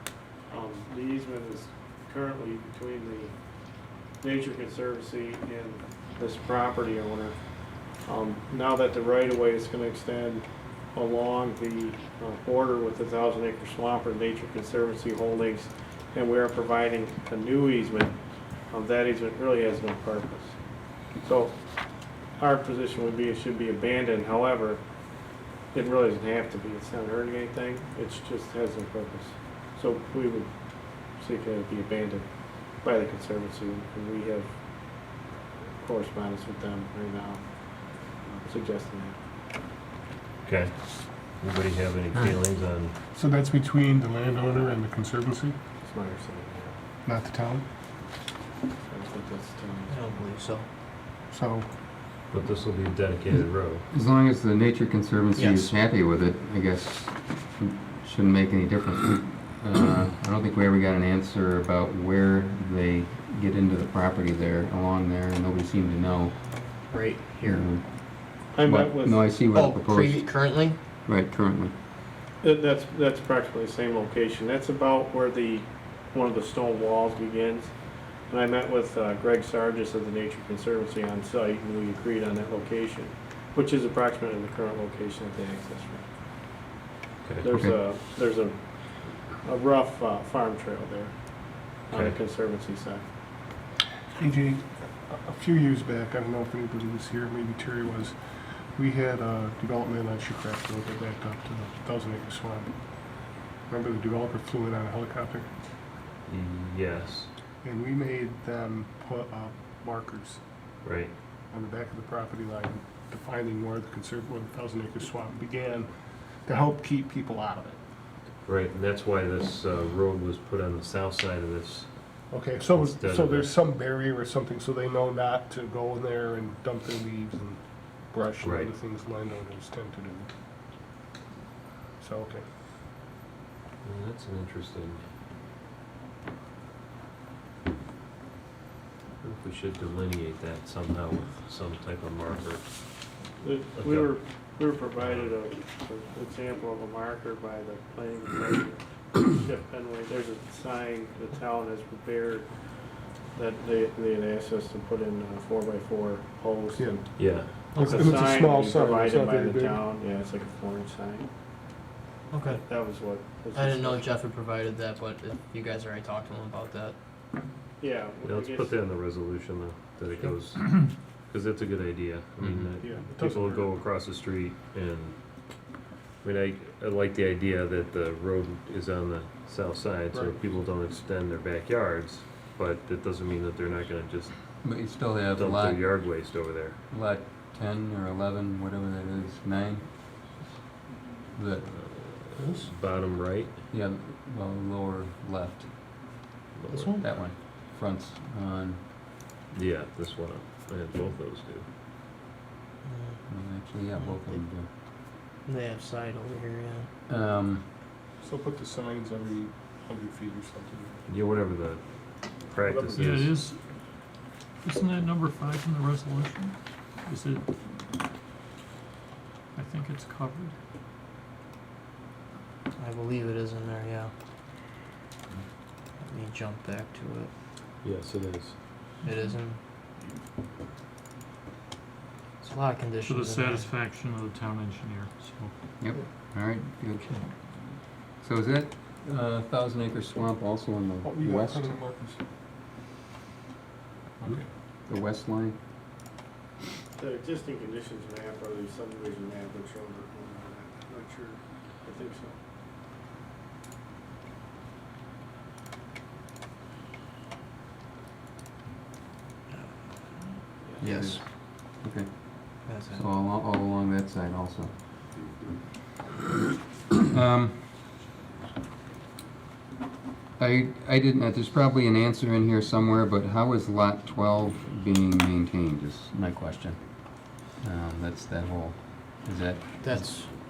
Um, The easement is currently between the Nature Conservancy and this property owner. Um, Now that the right-of-way is going to extend along the uh, border with the Thousand Acre Swamp or Nature Conservancy Holdings, and we are providing a new easement, um, that easement really has no purpose. So our position would be it should be abandoned, however, it really doesn't have to be, it's not hurting anything, it's just has no purpose. So we would seek that it be abandoned by the Conservancy, and we have correspondence with them right now uh, suggesting that. Okay. Anybody have any feelings on, So that's between the landowner and the conservancy, It's my understanding, yeah. not the town? I don't think that's, I um, don't believe so. So, but this will be a dedicated road. As long as the Nature Conservancy Yes. is happy with it, I guess it shouldn't make any difference. Uh, I don't think we ever got an answer about where they get into the property there, along there, and nobody seemed to know. Right here. I met But- with, No, I see Oh, what pre- proposed, currently? right, currently. that- that's, that's practically the same location, that's about where the, one of the stone walls begins. And I met with uh, Greg Sargis of the Nature Conservancy on site, and we agreed on that location, which is approximately the current location of the access road. Okay. There's a, there's a, a rough uh, farm trail there on the Okay. Conservancy side. AJ, a- a few years back, I don't know if anybody was here, maybe Terry was, we had a development on Shucraft Road that backed up to the Thousand Acre Swamp. Remember the developer flew in on a helicopter? Yes, And we made them put up markers right, on the back of the property line defining where the conserv, where the Thousand Acre Swamp began to help keep people out of it. right, and that's why this uh, road was put on the south side of this. Okay, so, Instead so of there's a- some barrier or something, so they know not to go in there and dump their leaves and brush and other Right. things landowners tend to do. So, okay. Well, That's an interesting. I wonder If we should delineate that somehow with some type of marker. The- We were, we were provided a, an example of a marker by the planning commission, Jeff Penway, there's a sign the town has prepared that they, they had asked us to put in uh, four by four posts. Yeah. and Yeah, It's the it's a sign small we sign, it's Provided not by very the big. town, yeah, it's like a foreign sign, Okay. that was what. was I didn't know Jeff had provided that, but if you guys already talked to him about that. Yeah. Yeah, I let's guess- put that in the resolution though, that it goes, because that's a good idea. I Mm-hmm. mean, Yeah, it that doesn't people will go hurt. across the street and, I mean, I, I like the idea that the road is on the south side, so Right. people don't extend their backyards, but that doesn't mean that they're not gonna just But you still dump have their lot, yard waste over there. lot ten or eleven, whatever that is, nine? The, Bottom right, yeah, well, lower left, This lower- one? that one, fronts on, yeah, this one, I had both those two. Uh, well, actually, yeah, both of them do. They have side over here, yeah. Um, So put the signs every hundred feet or something. Yeah, whatever the practice Yeah, it is, is, isn't that number five in the resolution? Is it, I think it's covered. I believe it is in there, yeah. Let me jump back to yes, it is. it. It is in. There's a lot of To the conditions in there. satisfaction of the town engineer, so. all right, good. So is that uh, Thousand Acre Swamp also on Oh, the you got west, permanent markers? Okay. the west line? The existing conditions map or the subdivision map would show the, I'm not sure, I think so. Yes. Okay, That's it. so all, all along that side also. Um, I, I didn't, there's probably an answer in here somewhere, but how is lot twelve being maintained is my question. Um, that's that whole, is that That's